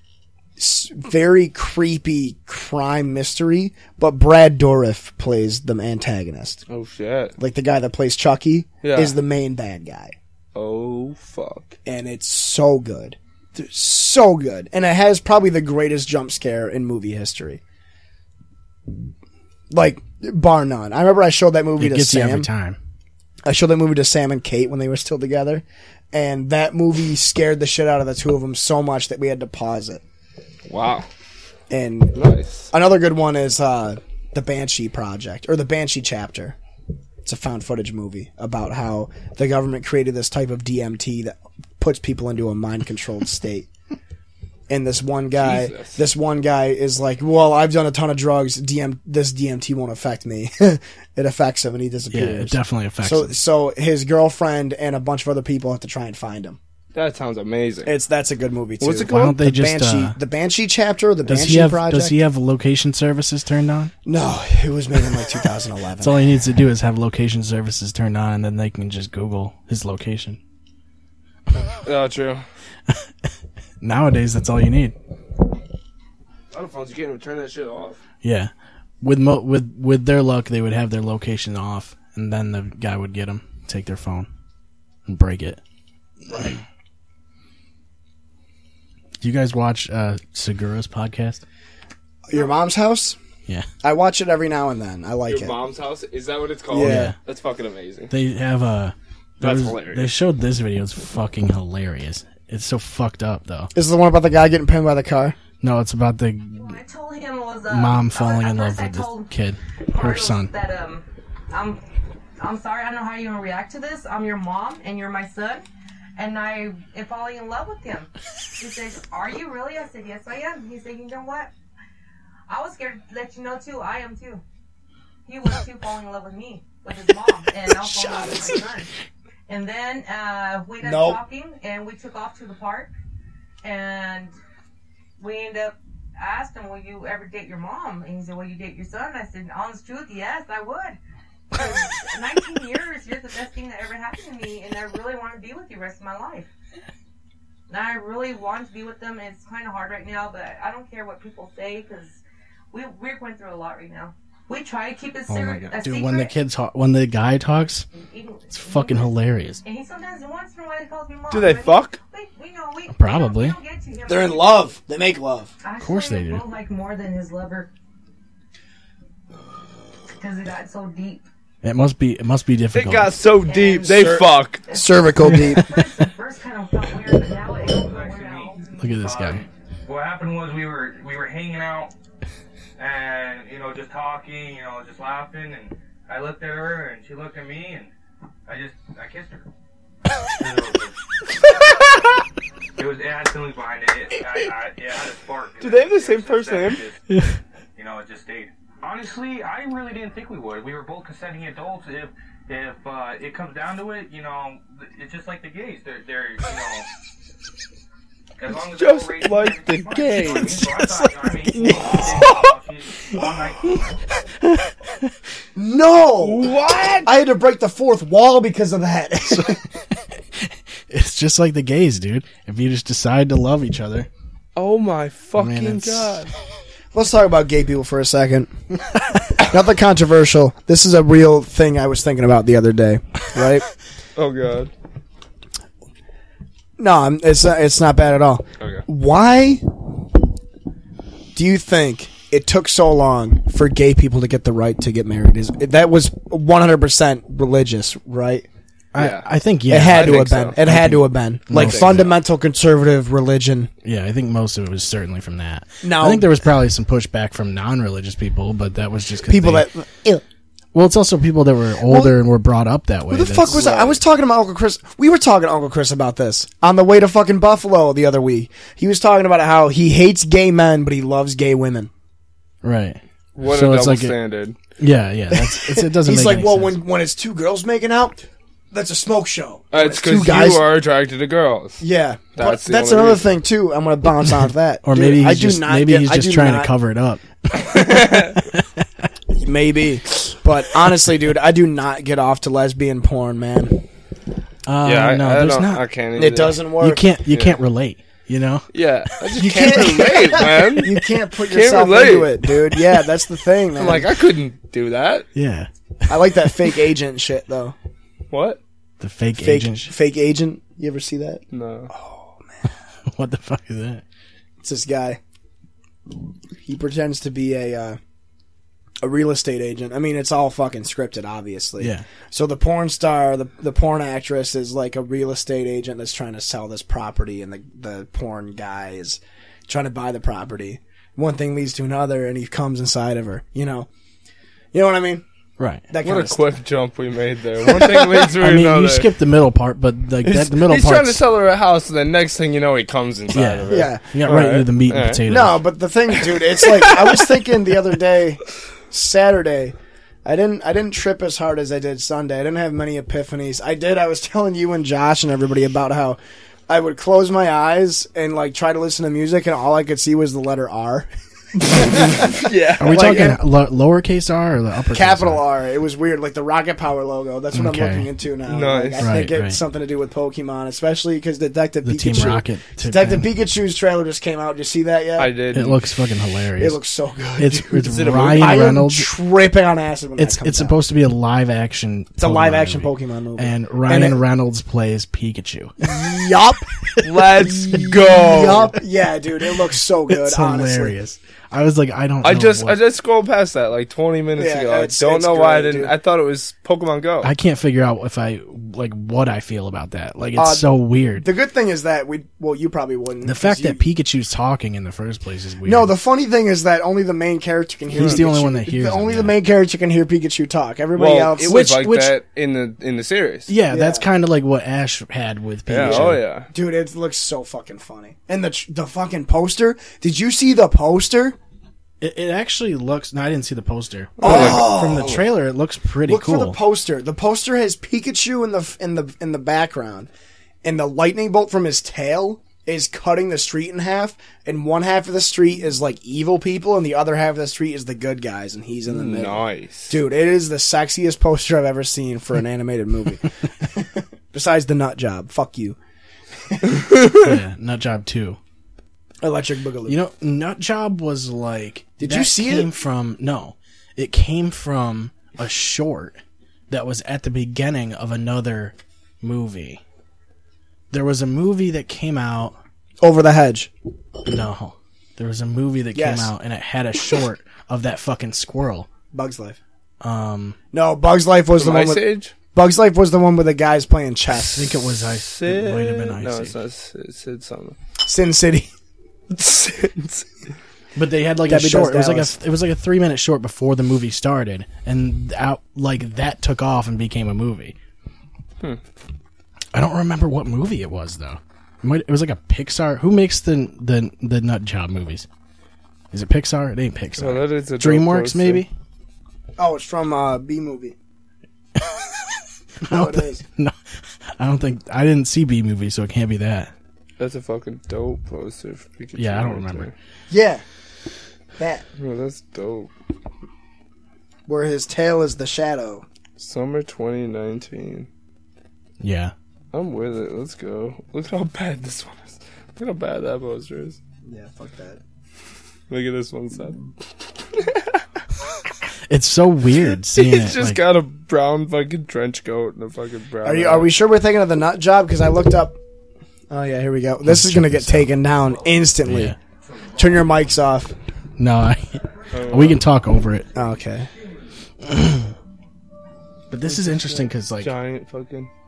s- very creepy crime mystery. But Brad Dourif plays the antagonist, Oh shit. like the guy that plays Chucky, Yeah. is the main bad guy. Oh fuck. and it's so good. Th- So good. And it has probably the greatest jump scare in movie history. Like, bar none. I remember I showed that movie It to gets you every Sam. time. I showed that movie to Sam and Kate when they were still together. And that movie scared the shit out of the two of them so much that we had to pause it. Wow. And Nice. another good one is uh, The Banshee Project, or The Banshee Chapter. It's a found footage movie about how the government created this type of DMT that puts people into a mind controlled state. And this one guy, Jesus. this one guy is like, "Well, I've done a ton of drugs. DM, this DMT won't affect me. it affects him, and he Yeah, disappears." it definitely affects. so, it. so his girlfriend and a bunch of other people have to try and find him. That sounds amazing. It's that's a good movie too. What's it Why called? don't they the just? Banshee, uh, the Banshee chapter, the does Banshee he have? project. Does he have location services turned on? no, it was made in like 2011. That's all he needs to do is have location services turned on, and then they can just Google his location. oh, true. Nowadays, that's all you need. Other phones, you can't even turn that shit off. Yeah, with mo- with with their luck, they would have their location off, and then the guy would get them, take their phone, and break it. Do you guys watch uh, Segura's podcast? Your mom's house? Yeah, I watch it every now and then. I like Your it. mom's house? Is that what it's called? Yeah. That's fucking amazing. they have a. That's there was- hilarious. They showed this video. It's fucking hilarious. It's so fucked up though. Is the one about the guy getting pinned by the car? No, it's about the I told him was uh, mom at falling in first love I with the told kid, her Carlos son. That um, I'm, I'm sorry. I don't know how you're gonna react to this. I'm your mom and you're my son, and I am falling in love with him. He says, "Are you really?" I said, "Yes, I am." He said, "You know what? I was scared to let you know too. I am too. He was too falling in love with me with his mom, and I'm falling in love with my son." And then uh, we ended Nope. up talking, and we took off to the park, and we end up I asked him, "Will you ever date your mom?" And he said, "Will you date your son?" I said, "Honest truth, yes, I would." For 19 years, you're the best thing that ever happened to me, and I really want to be with you the rest of my life. And I really want to be with them, and it's kind of hard right now, but I don't care what people say because we, we're going through a lot right now. We try to keep it Oh my secret. god, a dude! secret. When the kid talk, when the guy talks, Even- it's fucking hilarious. And he sometimes once in a while he calls me mom. Do they but fuck? We, we know, we, Probably. We don't, we don't get to him. They're in love. They make love. Of course they do. Like more than his lover. Because it got so deep. It must be it must be It difficult. got so deep, they Sir- fuck. Cervical deep. First, at first kind of felt weird, but now it don't feel weird at all. Look at this guy. Um, What happened was we were we were hanging out and you know just talking, you know just laughing, and I looked at her and she looked at me and I just I kissed her. it was it had feelings behind it. It, I, I, it had a spark. Do they have the same first that name? just- you know, it just stayed. Honestly, I really didn't think we would. We were both consenting adults. If if uh, it comes down to it, you know, th- it's just like the gays. They're they're you know. As long as they're just raised like in the fine, gays. I mean, It's so I just thought, I mean, she's- I'm like, No. What? I had to break the fourth wall because of that. It's just like the gays, dude. If you just decide to love each other, Oh my fucking it's- god. Let's talk about gay people for a second. Nothing controversial. This is a real thing I was thinking about the other day, right? Oh god. No, I'm, it's not, it's not bad at all. Okay. Why do you think it took so long for gay people to get the right to get married? Is that was 100% religious, right? Yeah. I, I think yeah, it had to I have think been. so. It had to have been like so. fundamental conservative religion. yeah. I think most of it was certainly from that. No. I think there was probably some pushback from non-religious people, but that was just 'cause People they- that Ew. Well, it's also people that were older and were brought up that way. Who the That's- fuck was I? I was talking to my Uncle Chris. We were talking to Uncle Chris about this on the way to fucking Buffalo the other week. He was talking about how he hates gay men, but he loves gay women. right? What So a it's double like a- standard. Yeah, yeah. That's, it's, it doesn't. He's make like, any well, sense. when when it's two girls making out, that's a smoke show. Uh, it's Two because you guys- are attracted to girls. Yeah, But That's that's, the only another reason. thing too. I'm gonna bounce off that. or Dude, maybe he's I do just not maybe get- he's I just do trying not- to cover it up. Maybe, but honestly, dude, I do not get off to lesbian porn, man. Uh, Yeah, I, no, I there's don't. not. I can't. Either. It doesn't work. you can't. You can't relate. You know. Yeah, I just can't, can't- relate, man. You can't put yourself relate. into it, dude. Yeah, that's the thing. Man. I'm like, I couldn't do that. Yeah. I like that fake agent shit though. What? The fake, Fake agent. sh- fake agent. You ever see that? No. What the fuck is that? It's this guy. He pretends to be a uh, a real estate agent. I mean, it's all fucking scripted, obviously. Yeah. So the porn star, the the porn actress, is like a real estate agent that's trying to sell this property, and the the porn guy is trying to buy the property. One thing leads to another, and he comes inside of her. You know, you know what I mean? Right. That kind What a of stuff. quick jump we made there. One thing leads to I mean, another. you skip the middle part, but like that, He's, the middle he's trying part. to sell her a house, and the next thing you know, he comes inside Yeah. of her. Yeah. You got right Alright. into the meat and Alright. potatoes. No, but the thing, dude, it's like I was thinking the other day, Saturday. I didn't I didn't trip as hard as I did Sunday. I didn't have many epiphanies. I did. I was telling you and Josh and everybody about how I would close my eyes and like try to listen to music, and all I could see was the letter R, Are we like, talking lo- lowercase r or the uppercase? capital R? R. It was weird, like the Rocket Power logo. That's what I'm Okay. looking into now. Nice. Like, I Right, think it's right. something to do with Pokemon, especially because Detective The Pikachu. Team Rocket. tip Detective in. Pikachu's trailer just came out. Did you see that yet? I did. It looks fucking hilarious. It looks so good. It's it's Is it a Ryan movie? I Reynolds. am tripping on acid when it's that comes it's out. supposed to be a live action. It's a live action Pokemon movie. And Ryan And it- Reynolds plays Pikachu. yup, Let's go. yup, yeah, dude, it looks so good. Oh. it's honestly. hilarious. I was like, I don't. Know I just what- I just scrolled past that like 20 minutes Yeah, ago. I it's- don't it's know why I great, didn't. dude. I thought it was Pokemon Go. I can't figure out if I like what I feel about that. Like it's Uh, so weird. The The, good thing is that we well, you probably wouldn't. fact 'cause that Pikachu's talking in the first place is weird. you, no, the funny thing is that only the main character can hear. He's the only Pikachu. one that hears The, him, only yeah. the main character can hear Pikachu talk. Everybody well, else, it was Which- like which- that in the in the series. yeah, that's Yeah. kind of like what Ash had with Yeah, Pikachu. Oh yeah. dude, it looks so fucking funny. And the tr- the fucking poster. Did you see the poster? It, it actually looks. No, I didn't see the poster. Oh. from the trailer, it looks pretty Look cool. for the poster. The poster has Pikachu in the f- in the in the background, and the lightning bolt from his tail is cutting the street in half, and one half of the street is like evil people, and the other half of the street is the good guys, and he's in the middle. Nice. Dude, it is the sexiest poster I've ever seen for an animated movie. Besides the nut job, fuck you, yeah, Nut Job Two. Electric Boogaloo. You know, Nut Job was like. Did that you see came it? From no, it came from a short that was at the beginning of another movie. There was a movie that came out. Over the hedge. No, there was a movie that Yes. came out and it had a short of that fucking squirrel. Bugs Life. Um, No, Bugs Life was the one. Ice With, Age? Bugs Life was the one with the guys playing I chess. think it was Ice. It might have been Ice. No, Age. it's not. Sid, Sid something. Sin City. Sid. But they had like Debbie a Does short. It was like Dallas. a it was like a three minute short before the movie started, and out like that took off and became a movie. Hmm. I don't remember what movie it was though. It, might, it was like a Pixar. Who makes the the the nut job movies? Is it Pixar? It ain't Pixar. No, that is a dope DreamWorks poster. maybe. Oh, it's from uh, B movie. oh, it is. No, I don't think I didn't see B movie, so it can't be that. That's a fucking dope poster. For Pikachu Yeah, I don't right remember. Yeah, that there. Oh, that's dope. where his tail is the shadow. Summer 2019. Yeah, I'm with it. Let's go. Look how bad this one is. Look how bad that poster is. Yeah, fuck that. Look at this one, son. it's so weird seeing He's it. just like- got a brown fucking trench coat and a fucking brown. Are you? hat. Are we sure we're thinking of the nut job? Because I looked up. Oh yeah, here we go. This is gonna get taken down instantly. Yeah. Turn your mics off. no, I, we can talk over it. Oh, okay. But this is interesting because like giant fucking?